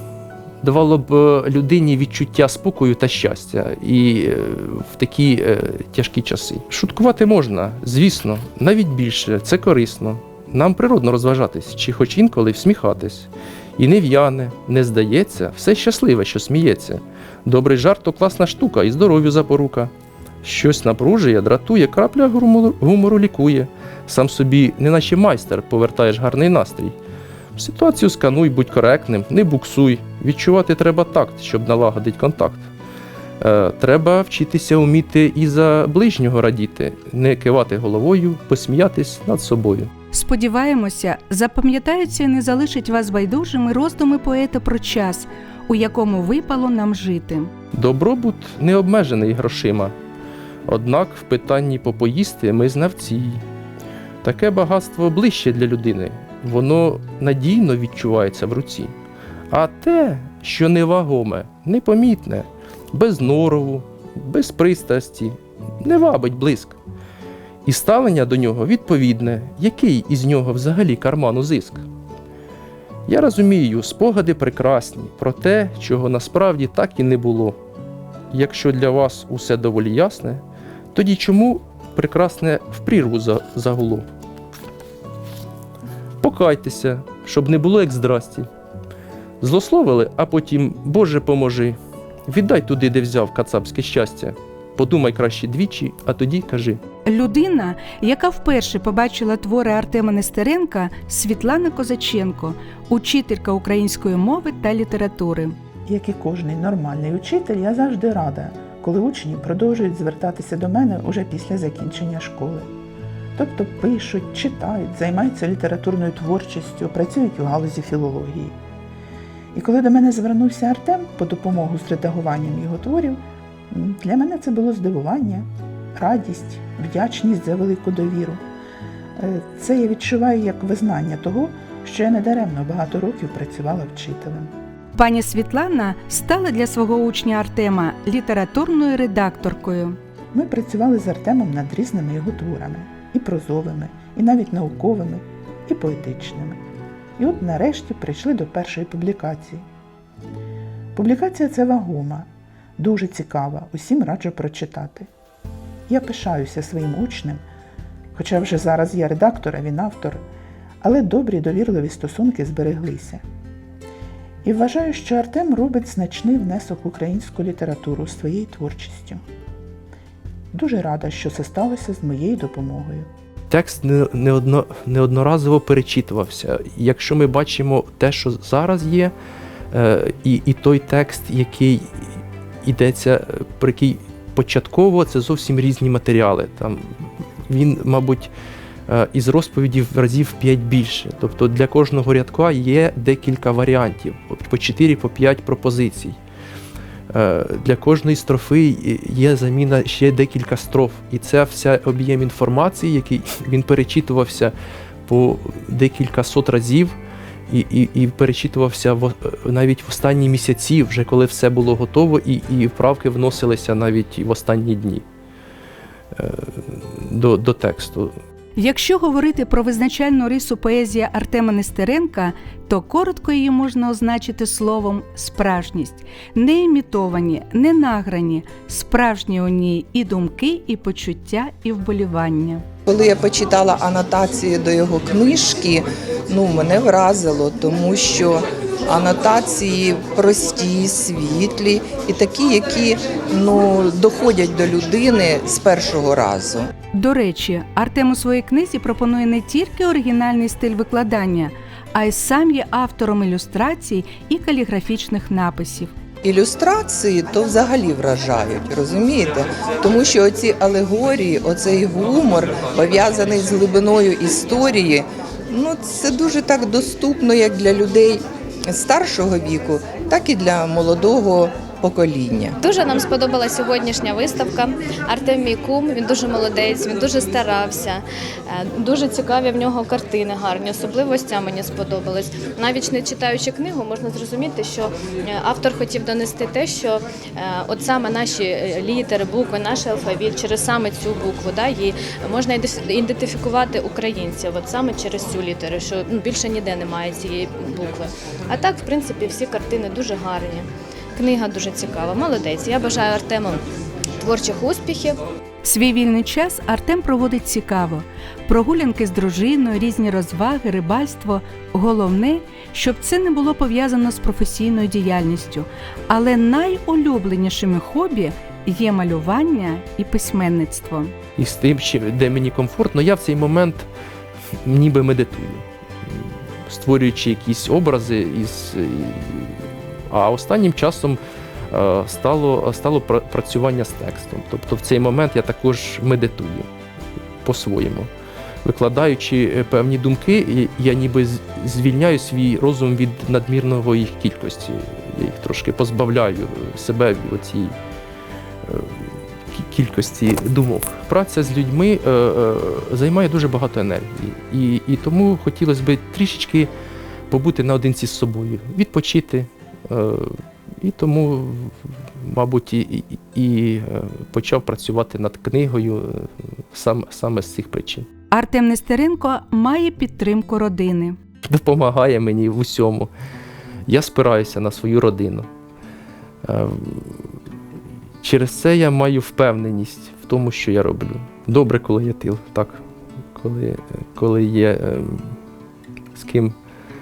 давало б е, людині відчуття спокою та щастя і е, в такі е, тяжкі часи. Шуткувати можна, звісно, навіть більше, це корисно. Нам природно розважатись, чи хоч інколи всміхатись. І не в'яне, не здається, все щасливе, що сміється. Добрий жарт то класна штука і здоров'ю запорука. Щось напружує, дратує, крапля гумору, лікує. Сам собі, неначе майстер, повертаєш гарний настрій. Ситуацію скануй, будь коректним, не буксуй. Відчувати треба такт, щоб налагодити контакт. Е, треба вчитися вміти і за ближнього радіти, не кивати головою, посміятись над собою. Сподіваємося, запам'ятаються і не залишить вас байдужими роздуми поета про час, у якому випало нам жити. Добробут не обмежений грошима. Однак в питанні попоїсти ми знавці. Таке багатство ближче для людини, воно надійно відчувається в руці. А те, що невагоме, непомітне, без норову, без пристрасті, не вабить блиск. І ставлення до нього відповідне, який із нього взагалі карману зиск. Я розумію, спогади прекрасні про те, чого насправді так і не було. Якщо для вас усе доволі ясне, тоді чому прекрасне в прірву за- загуло? Покайтеся, щоб не було як здрасті. Злословили, а потім, Боже поможи, віддай туди, де взяв кацапське щастя. Подумай краще двічі, а тоді кажи. Людина, яка вперше побачила твори Артема Нестеренка, Світлана Козаченко, учителька української мови та літератури. Як і кожний нормальний учитель, я завжди рада, коли учні продовжують звертатися до мене уже після закінчення школи. Тобто пишуть, читають, займаються літературною творчістю, працюють у галузі філології. І коли до мене звернувся Артем по допомогу з редагуванням його творів, для мене це було здивування, радість, вдячність за велику довіру. Е, Це я відчуваю як визнання того, що я недаремно багато років працювала вчителем. Пані Світлана стала для свого учня Артема літературною редакторкою. Ми працювали з Артемом над різними його творами, і прозовими, і навіть науковими, і поетичними. І от нарешті прийшли до першої публікації. Публікація це вагома, дуже цікава, усім раджу прочитати. Я пишаюся своїм учнем, хоча вже зараз я редактор, а він автор, але добрі довірливі стосунки збереглися. І вважаю, що Артем робить значний внесок в українську літературу своєю творчістю. Дуже рада, що це сталося з моєю допомогою. Текст не- неодно, неодноразово перечитувався. Якщо ми бачимо те, що зараз є, е, і, і той текст, який йдеться, е, про який початково, це зовсім різні матеріали. Там він, мабуть, е, із розповідів в разів 5 більше. Тобто для кожного рядка є декілька варіантів, по 4 по 5 пропозицій. Е, Для кожної строфи є заміна ще декілька строф, і це вся об'єм інформації, який він перечитувався по декілька сот разів, і, і, і перечитувався в, навіть в останні місяці, вже коли все було готово, і, і вправки вносилися навіть в останні дні е, до, до тексту. Якщо говорити про визначальну рису поезії Артема Нестеренка, то коротко її можна означити словом справжність, не імітовані, не награні, справжні у ній і думки, і почуття, і вболівання. Коли я почитала анотації до його книжки, ну мене вразило, тому що анотації прості, світлі і такі, які ну доходять до людини з першого разу. До речі, Артем у своїй книзі пропонує не тільки оригінальний стиль викладання, а й сам є автором ілюстрацій і каліграфічних написів. Ілюстрації то взагалі вражають, розумієте? Тому що оці алегорії, оцей гумор пов'язаний з глибиною історії, ну це дуже так доступно як для людей старшого віку, так і для молодого покоління. Дуже нам сподобалася сьогоднішня виставка. Артем мій кум, він дуже молодець, він дуже старався. Е, Дуже цікаві в нього картини гарні, особливостя мені сподобалось. Навіть не читаючи книгу, можна зрозуміти, що е, автор хотів донести те, що е, от саме наші літери, букви, наш алфавіт, через саме цю букву, да, її можна ідентифікувати українців, от саме через цю літеру, що ну, більше ніде немає цієї букви. А так, в принципі, всі картини дуже гарні. Книга дуже цікава. Молодець. Я бажаю Артему творчих успіхів. Свій вільний час Артем проводить цікаво. Прогулянки з дружиною, різні розваги, рибальство. Головне, щоб це не було пов'язано з професійною діяльністю. Але найулюбленішими хобі є малювання і письменництво. І з тим, де мені комфортно, я в цей момент ніби медитую, створюючи якісь образи із. А останнім часом е, стало, стало працювання з текстом. Тобто в цей момент я також медитую по-своєму. Викладаючи е, певні думки, я ніби звільняю свій розум від надмірного їх кількості. Я їх трошки позбавляю себе від кількості думок. Праця з людьми е, е, займає дуже багато енергії. І, і тому хотілося б трішечки побути наодинці з собою, відпочити. Е, і тому, мабуть, і, і, і е, почав працювати над книгою е, сам, саме з цих причин. Артем Нестеренко має підтримку родини. допомагає мені в усьому. Я спираюся на свою родину. Через це я маю впевненість в тому, що я роблю. Добре, коли є тил, так. Коли, коли є з ким